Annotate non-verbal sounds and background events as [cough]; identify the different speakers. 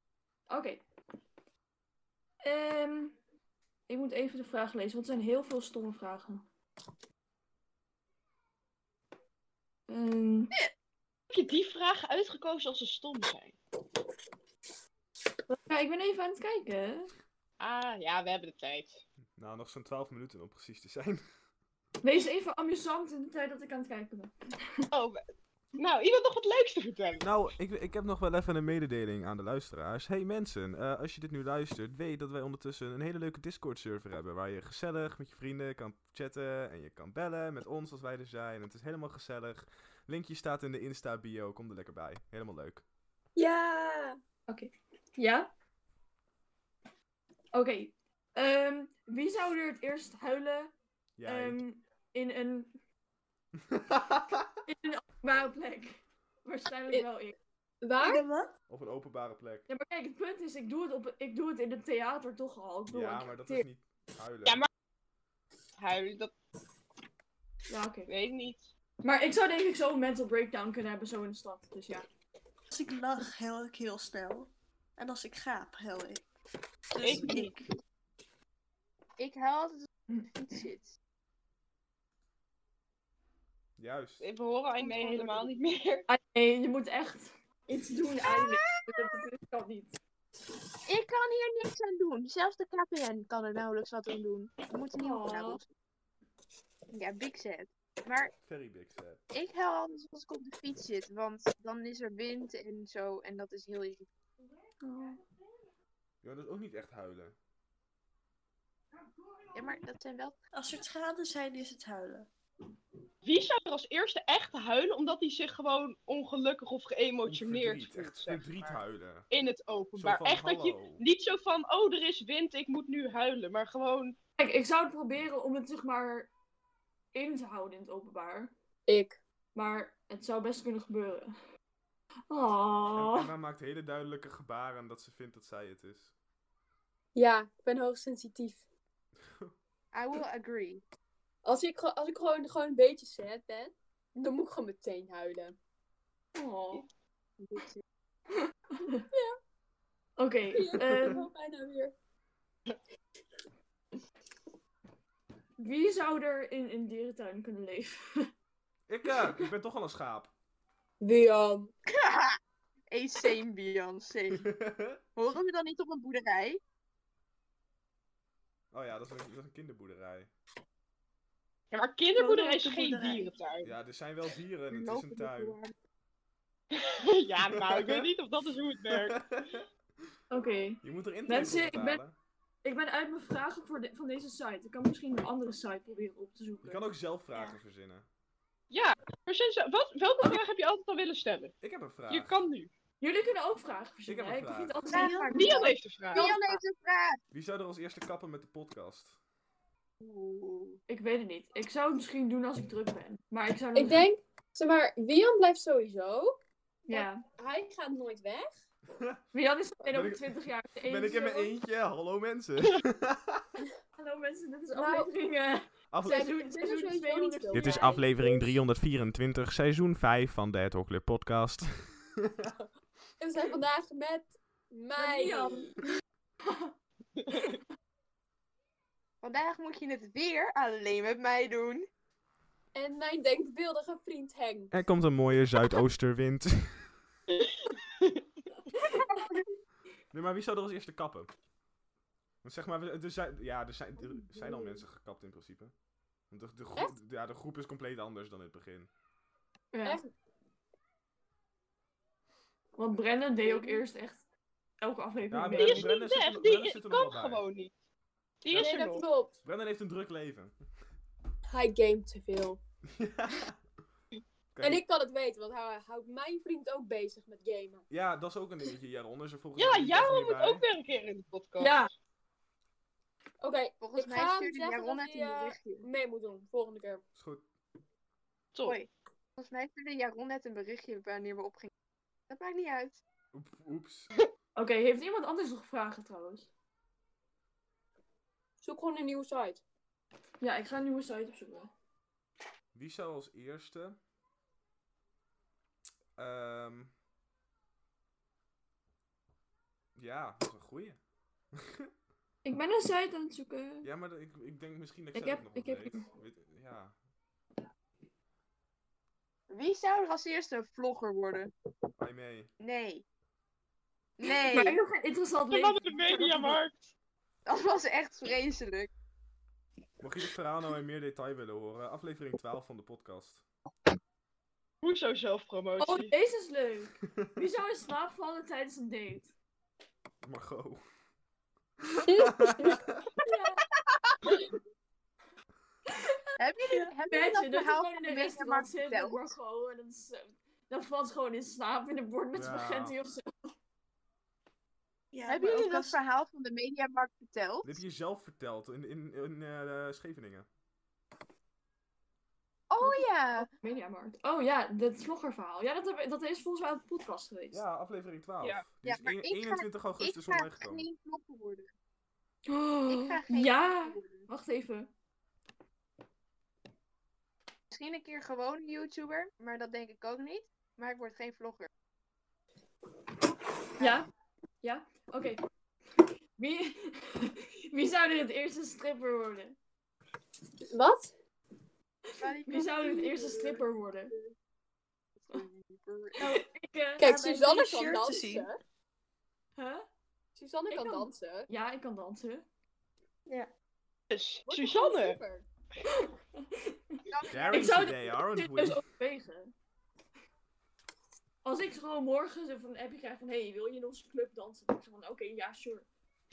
Speaker 1: Oké. Ehm, ik moet even de vraag lezen, want het zijn heel veel stomme vragen. Ehm,
Speaker 2: Heb je die vragen uitgekozen als ze stom zijn?
Speaker 1: ja, ik ben even aan het kijken.
Speaker 2: Ah, ja, we hebben de tijd.
Speaker 3: Nou, nog zo'n 12 minuten om precies te zijn.
Speaker 1: Wees even amusant in de tijd dat ik aan het kijken ben.
Speaker 2: Oh, Nou, iemand nog wat leuks te vertellen.
Speaker 3: Nou, ik, ik heb nog wel even een mededeling aan de luisteraars. Hey mensen, eh, als je dit nu luistert, weet dat wij ondertussen een hele leuke Discord-server hebben. Waar je gezellig met je vrienden kan chatten en je kan bellen met ons als wij er zijn. Het is helemaal gezellig. Linkje staat in de Insta-bio, kom er lekker bij. Helemaal leuk.
Speaker 1: Ja! Oké. Ja? Oké. Ehm, wie zou er het eerst huilen
Speaker 3: Jij. [laughs]
Speaker 1: ehm, in een openbare plek? Waarschijnlijk
Speaker 4: Ik-
Speaker 1: wel ik.
Speaker 4: Waar?
Speaker 3: Op een openbare plek.
Speaker 1: Ja, maar kijk, het punt is, ik doe het, op, ik doe het in het theater toch al. Ik bedoel,
Speaker 3: Ja,
Speaker 1: ik
Speaker 3: maar dat
Speaker 1: acteer.
Speaker 3: is niet huilen.
Speaker 2: Ja, maar- Huilen, dat
Speaker 1: Ja, oké.
Speaker 2: weet ik niet.
Speaker 1: Maar ik zou denk ik zo een mental breakdown kunnen hebben, zo in de stad. Dus ja.
Speaker 5: Als ik lach, heel ik heel snel. En als ik gaap, heel ik. Dus
Speaker 2: Ik niet.
Speaker 6: Ik huil altijd als ik op de
Speaker 1: Hm.
Speaker 6: fiets zit.
Speaker 3: Juist.
Speaker 2: We horen Aimee helemaal niet meer.
Speaker 1: Ah, Nee, je moet echt iets doen eigenlijk. Dat, dat kan niet.
Speaker 6: Ik kan hier niks aan doen. Zelfs de KPN kan er nauwelijks wat aan doen. We moeten niet
Speaker 1: Aw.
Speaker 2: Oh.
Speaker 6: op Ja, big set. Maar
Speaker 3: Very big set.
Speaker 6: ik huil altijd als ik op de fiets zit, want dan is er wind en zo en dat is heel irritant.
Speaker 3: Ja, dat is ook niet echt huilen.
Speaker 6: Ja, maar dat zijn wel...
Speaker 5: Als er schade zijn, is het huilen.
Speaker 2: [laughs] Wie zou er als eerste echt huilen omdat hij zich gewoon ongelukkig of geëmotioneerd
Speaker 3: Verdriet,
Speaker 2: voelt?
Speaker 3: echt
Speaker 2: zeg
Speaker 3: verdriet
Speaker 2: maar.
Speaker 3: huilen.
Speaker 2: In het
Speaker 3: Zo
Speaker 2: openbaar.
Speaker 3: van,
Speaker 2: echt dat je
Speaker 3: hallo.
Speaker 2: niet zo van, oh er is wind, ik moet nu huilen. Maar gewoon,
Speaker 1: Kijk, ik zou het proberen om het zeg maar in te houden in het openbaar.
Speaker 4: Ik.
Speaker 1: Maar het zou best kunnen gebeuren.
Speaker 3: En
Speaker 1: Oh.
Speaker 3: Emma maakt hele duidelijke gebaren dat ze vindt dat zij het is.
Speaker 4: Ja, ik ben hoogsensitief.
Speaker 6: I will agree.
Speaker 4: Als ik, ge- als ik gewoon, gewoon een beetje sad ben, dan moet ik gewoon meteen huilen.
Speaker 1: oh.
Speaker 6: Big set.
Speaker 4: [laughs]
Speaker 1: Oké,
Speaker 4: Ik
Speaker 1: ehm,
Speaker 4: wil bijna weer.
Speaker 1: wie zou er in een dierentuin kunnen leven? [laughs]
Speaker 3: Ik, eh, ik ben toch al een schaap. [laughs]
Speaker 4: Wian.
Speaker 6: Hey, same, Bian, same. Horen we dan niet op een boerderij?
Speaker 3: oh ja, dat is, een, dat is een kinderboerderij.
Speaker 2: ja, maar kinderboerderij is
Speaker 5: Gewoon op de
Speaker 2: geen
Speaker 5: boerderij.
Speaker 2: dierentuin.
Speaker 3: Ja, er zijn wel dieren en het is
Speaker 6: Lopen
Speaker 3: een
Speaker 6: de
Speaker 3: tuin.
Speaker 6: boer-
Speaker 2: [laughs] Ja. nou, ik weet niet of dat is hoe het
Speaker 3: [laughs]
Speaker 2: werkt.
Speaker 1: Oké,
Speaker 3: Je moet er in
Speaker 1: Mensen, ik ben- ik ben uit mijn vragen voor de- van deze site. Ik kan misschien een andere site proberen op te
Speaker 3: Je
Speaker 1: zoeken.
Speaker 3: kan ook zelf vragen verzinnen.
Speaker 2: Ja, maar sinds, wat, welke vraag heb je altijd al willen stellen?
Speaker 3: Ik heb een vraag.
Speaker 2: Je kan nu.
Speaker 1: Jullie kunnen ook vragen verzinnen.
Speaker 3: Ik heb een
Speaker 1: hè? begin
Speaker 3: vraag.
Speaker 1: altijd
Speaker 6: Vraag maar,
Speaker 2: Dion
Speaker 6: Bian.
Speaker 2: heeft de vraag.
Speaker 6: Bian heeft een vraag!
Speaker 3: Wie zou er als eerste kappen met de podcast?
Speaker 6: Oeh.
Speaker 1: Ik weet het niet. Ik zou het misschien doen als ik druk ben. Maar ik zou
Speaker 4: Ik denk, zeg maar, Wian blijft sowieso.
Speaker 1: Ja.
Speaker 4: Hij gaat nooit weg.
Speaker 1: Maar Jan is alleen
Speaker 3: Ben
Speaker 1: over
Speaker 3: ik-
Speaker 1: 20 jaar. de
Speaker 3: Ben ik
Speaker 1: enige-
Speaker 3: in mijn eentje?
Speaker 1: [laughs]
Speaker 3: Hallo mensen.
Speaker 1: Hallo mensen, dit is
Speaker 4: Nou,
Speaker 1: aflevering eh,
Speaker 3: Oh,
Speaker 4: Zij
Speaker 1: seizoen-
Speaker 4: doen-
Speaker 1: seizoen
Speaker 4: sowieso niet
Speaker 1: 200.
Speaker 4: veel.
Speaker 3: Dit is aflevering 324, seizoen 5 van de Het Hok Club podcast.
Speaker 4: En we zijn vandaag met mij.
Speaker 1: Wian.
Speaker 6: Vandaag moet je het weer alleen met mij doen.
Speaker 4: En mijn denkbeeldige vriend Henk.
Speaker 3: Er komt een mooie zuidoosterwind. nee, maar wie zou er als eerste kappen? Want zeg maar, we- er zijn, ja, er zijn, er zijn al mensen gekapt in principe. Want de, de, groe-
Speaker 4: Echt?
Speaker 3: ja, de groep is compleet anders dan in het begin.
Speaker 1: Ja.
Speaker 4: Echt?
Speaker 1: Want Brennan deed ook eerst echt elke aflevering
Speaker 3: Ja,
Speaker 1: mee.
Speaker 2: Die is
Speaker 3: Brennan
Speaker 2: niet
Speaker 3: zit er
Speaker 2: weg,
Speaker 3: nog- Brennan
Speaker 2: die
Speaker 3: zit er nog
Speaker 2: kan
Speaker 3: wel bij.
Speaker 2: gewoon niet. Die
Speaker 3: Ja.
Speaker 2: is
Speaker 4: Nee,
Speaker 2: er
Speaker 4: dat
Speaker 2: nog.
Speaker 4: klopt.
Speaker 3: Brennan heeft een druk leven.
Speaker 4: Hij game te veel.
Speaker 3: Kijk,
Speaker 4: En ik kan het weten, want hij houdt mijn vriend ook bezig met gamen.
Speaker 3: Ja, dat is ook een dingetje. Jaron is er volgens
Speaker 2: Ja,
Speaker 3: mij niet- echt
Speaker 2: Jaron
Speaker 3: niet
Speaker 2: moet
Speaker 3: bij.
Speaker 2: ook weer een keer in de podcast.
Speaker 1: Ja.
Speaker 4: Oké,
Speaker 6: Volgens
Speaker 4: Ik
Speaker 6: mij
Speaker 4: ga hem
Speaker 6: stuurde
Speaker 4: zeggen
Speaker 6: Jaron
Speaker 4: dat
Speaker 6: het
Speaker 4: hij,
Speaker 6: in
Speaker 4: eh,
Speaker 6: berichtje.
Speaker 4: mee moet doen, volgende keer.
Speaker 3: Is goed.
Speaker 2: Top.
Speaker 6: Hoi. Volgens mij stuurde Jaron net een berichtje wanneer we opgingen. Dat maakt niet uit.
Speaker 3: Oep- Oeps.
Speaker 1: Oké, heeft iemand anders nog vragen trouwens?
Speaker 4: Zoek gewoon een nieuwe site.
Speaker 1: Ja, ik ga een nieuwe site opzoeken.
Speaker 3: Wie zou als eerste. Ehm Ja, dat is een goeie.
Speaker 1: Ik ben een site aan het zoeken.
Speaker 3: Ja, maar dat- ik, ik denk misschien dat ik,
Speaker 1: Ik
Speaker 3: zelf
Speaker 1: heb-
Speaker 3: nog
Speaker 1: ik
Speaker 3: wat
Speaker 1: heb-
Speaker 3: weet. Weet- Ja.
Speaker 6: Wie zou er als eerste een vlogger worden?
Speaker 3: Ai mee.
Speaker 6: Nee.
Speaker 1: Maar ik
Speaker 6: Nee,
Speaker 1: heb geen interessant
Speaker 2: We
Speaker 1: leven.
Speaker 2: hadden de mediamarkt.
Speaker 6: dat was echt vreselijk.
Speaker 3: Mocht je dit verhaal nou in meer detail willen horen, aflevering 12 van de podcast.
Speaker 2: Hoezo zelfpromotie?
Speaker 1: Oh, deze is leuk. Wie zou in slaap vallen tijdens een date?
Speaker 3: Margot.
Speaker 6: Hebben jullie, hebben jullie dat
Speaker 1: Mensen, dat je
Speaker 6: verhaal
Speaker 1: gewoon
Speaker 6: van
Speaker 1: in een
Speaker 6: de
Speaker 1: restaurant zit met
Speaker 6: verteld?
Speaker 1: Margot en dan, is, eh, dan valt ze gewoon in slaap in een bord met
Speaker 3: Ja.
Speaker 1: spaghetti of zo.
Speaker 5: Ja,
Speaker 6: Hebben
Speaker 5: maar
Speaker 6: jullie
Speaker 5: ook
Speaker 6: dat
Speaker 5: als-
Speaker 6: verhaal van de Mediamarkt verteld?
Speaker 3: Dit heb je zelf verteld in, in, in eh, Scheveningen.
Speaker 6: Oh ja!
Speaker 1: Mediamarkt. Oh ja, dat vloggerverhaal. Ja, dat, heb- dat is volgens mij op de podcast geweest.
Speaker 3: Ja, aflevering 12.
Speaker 2: Ja.
Speaker 3: Die is
Speaker 6: Ja, maar
Speaker 3: een-
Speaker 6: ik ga-
Speaker 3: 21
Speaker 6: Ik
Speaker 3: augustus
Speaker 6: ga
Speaker 3: online gekomen.
Speaker 6: geen knoppen worden.
Speaker 1: Oh,
Speaker 6: Ik ga geen
Speaker 1: ja.
Speaker 6: knoppen worden.
Speaker 1: Wacht even.
Speaker 6: Misschien een keer gewoon een YouTuber, maar dat denk ik ook niet. Maar ik word geen vlogger.
Speaker 1: Ja? Ja? Oké. Wie... [laughs] Wie zou er het eerste stripper worden?
Speaker 4: Wat?
Speaker 1: Wie zou er het eerste stripper worden? [laughs] Ik, eh,
Speaker 5: Ja,
Speaker 4: Kijk,
Speaker 5: bij
Speaker 4: Suzanne
Speaker 5: jullie
Speaker 4: kan
Speaker 5: shirt te zien.
Speaker 4: dansen.
Speaker 1: huh?
Speaker 4: Suzanne
Speaker 1: Ik
Speaker 4: kan
Speaker 1: kan-
Speaker 4: dansen.
Speaker 1: Ja, ik kan dansen. [laughs]
Speaker 2: Dus,
Speaker 4: Wordt gewoon
Speaker 2: Suzanne!
Speaker 4: super.
Speaker 1: Nou,
Speaker 3: Daring
Speaker 1: Ik zou
Speaker 3: today, aren't
Speaker 1: serieus
Speaker 3: we?
Speaker 1: overwegen. Als ik gewoon morgen zo van een appje krijg van... Hé, hey, wil je in onze club dansen? Dan zeg ik van, oké, ja, sure.